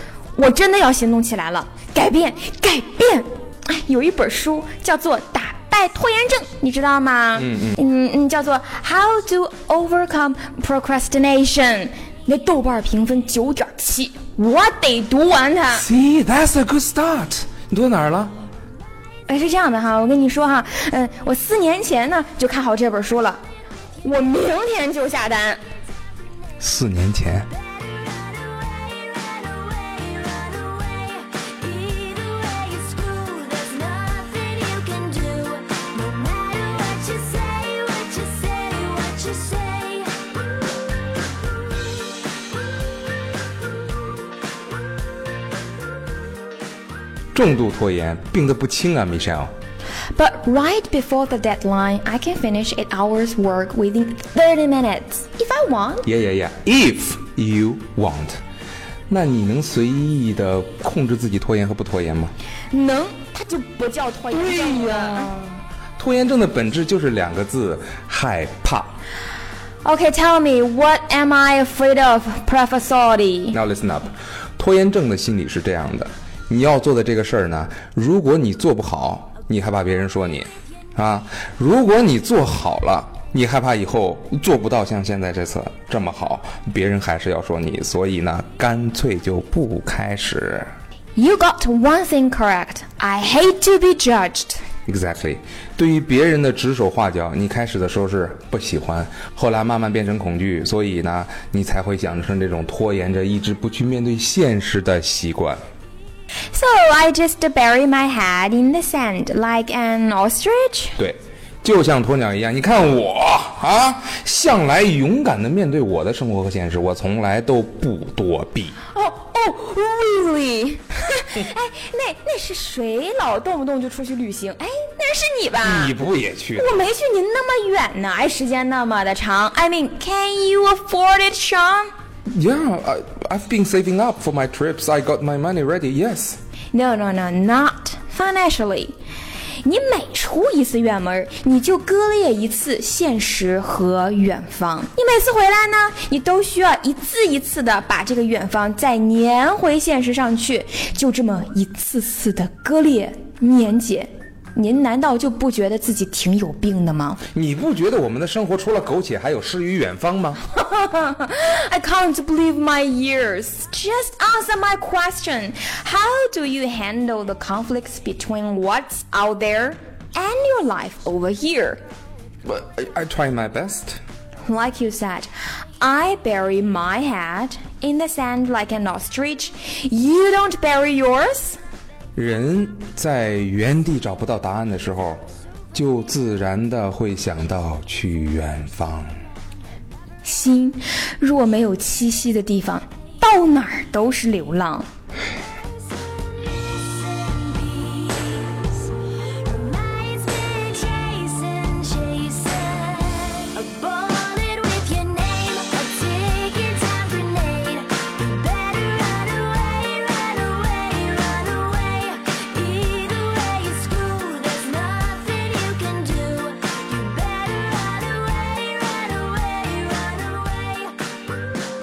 我真的要行动起来了，改变改变。哎，有一本书叫做《打败拖延症》，你知道吗？嗯嗯嗯，叫做《How to Overcome Procrastination》，那豆瓣评分九点七，我得读完它。 See, that's a good start. 你读到哪儿了？哎，是这样的哈，我跟你说哈，嗯，我四年前呢就看好这本书了，我明天就下单。四年前。重度拖延，病得不轻啊，Michelle。 But right before the deadline, I can finish eight hours work within 30 minutes if I want. Yeah, yeah, yeah. If you want，那你能随意的控制自己拖延和不拖延吗？能，它就不叫拖延症了。拖延症的本质就是两个字：害怕。 Okay, tell me, what am I afraid of, Professori? Now listen up，拖延症的心理是这样的：你要做的这个事儿呢，如果你做不好，你害怕别人说你啊；如果你做好了，你害怕以后做不到像现在这次这么好，别人还是要说你，所以呢，干脆就不开始。 You got one thing correct. I hate to be judged. Exactly，对于别人的指手画脚，你开始的时候是不喜欢，后来慢慢变成恐惧，所以呢，你才会养成这种拖延着、一直不去面对现实的习惯。 So I just bury my head in the sand like an ostrich? 对，就像鸵鸟一样，你看我啊，向来勇敢的面对我的生活和现实，我从来都不躲避。哦哦，really？哎， 那那是谁老动不动就出去旅行？哎，那是你吧？你不也去？我没去您那么远呢，哎，时间那么的长。I mean, can you afford it, Sean? Yeah, I, I've been saving up for my trips. I got my money ready. Yes. No, no, no, not financially. 你每出一次远门，你就割裂一次现实和远方。你每次回来呢，你都需要一次一次的把这个远方再粘回现实上去，就这么一次次的割裂粘结。您难道就不觉得自己挺有病的吗你不觉得我们的生活除了苟且，还有诗与远方吗？ ？I can't believe my ears. Just answer my question. How do you handle the conflicts between what's out there and your life over here? But I, I try my best. Like you said, I bury my head in the sand like an ostrich. You don't bury yours. 人在原地找不到答案的时候，就自然的会想到去远方。心若没有栖息的地方，到哪儿都是流浪。 Reminds me, Jason, Jason. A bullet with your name, a ticking time grenade. You better run away, run away, run away. Either way you're screwed. There's nothing you can do. You better run away, run away, run